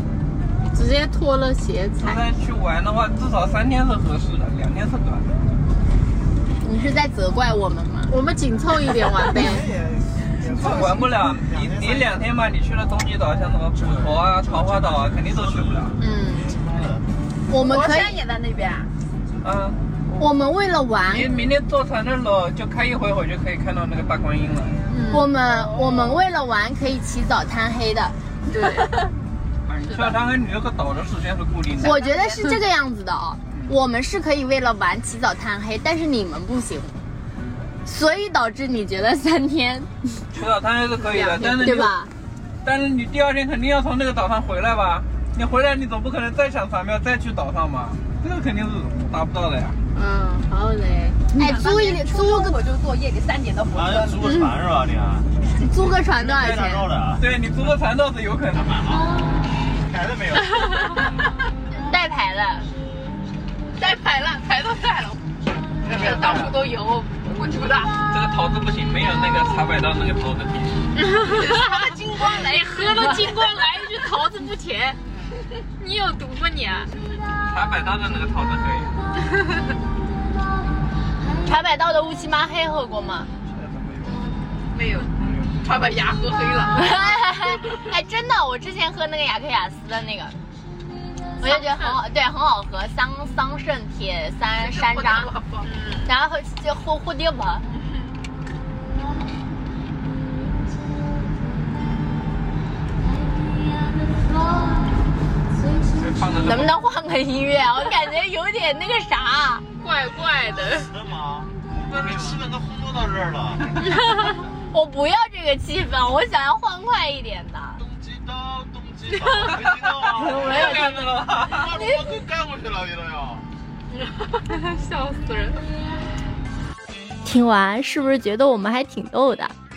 直接脱了鞋现踩。在去玩的话，至少三天是合适的，两天是短的。你是在责怪我们吗？我们紧凑一点玩呗。玩不了，你你两天吧，你去了东极岛，像什么普陀啊、桃花岛啊，肯定都去不了。 嗯，我们可以，也在那边啊。嗯，我们为了玩，你明天坐船的时候就开一回火就可以看到那个大观音了。嗯我们我们为了玩可以起早贪黑的。对，啊，你去了它跟你那个岛的时间是固定的。 我觉得是这个样子的哦，我们是可以为了玩起早贪黑，但是你们不行，所以导致你觉得三天，去到它还是可以的，但是对你吧？但是你第二天肯定要从那个岛上回来吧？你回来你总不可能再想船票再去岛上吧？这个肯定是达不到的呀。嗯，好嘞。哎，租一租个我就坐夜里三点的火车，租啊个船是吧？你啊，租个船多少钱？的啊？对你租个船倒是有可能。来了没有？带牌的，带牌了，牌都带了，到处都有，问题不大。这个桃子不行，没有那个茶百道那个桃子 甜。金光雷喝喝了金光来一句桃子不甜，你有毒吧你、啊？茶百道的那个桃子可以。茶百道的乌漆嘛黑喝过吗？没有？他把牙喝黑了。 哎，真的，我之前喝那个雅克雅思的那个，我就觉得很好，对，很好喝，桑桑葚铁三山楂， 不不不嗯，然后就互互定吧。谁唱的？能不能换个音乐啊？我感觉有点那个啥。怪怪的。是吗？外面气氛都烘托到这儿 了。我不要这个气氛，我想要欢快一点的。冬季到，冬季到，没听到啊？ 我这也样子了吧？我我都干过去了，一了要。笑死人了！听完是不是觉得我们还挺逗的？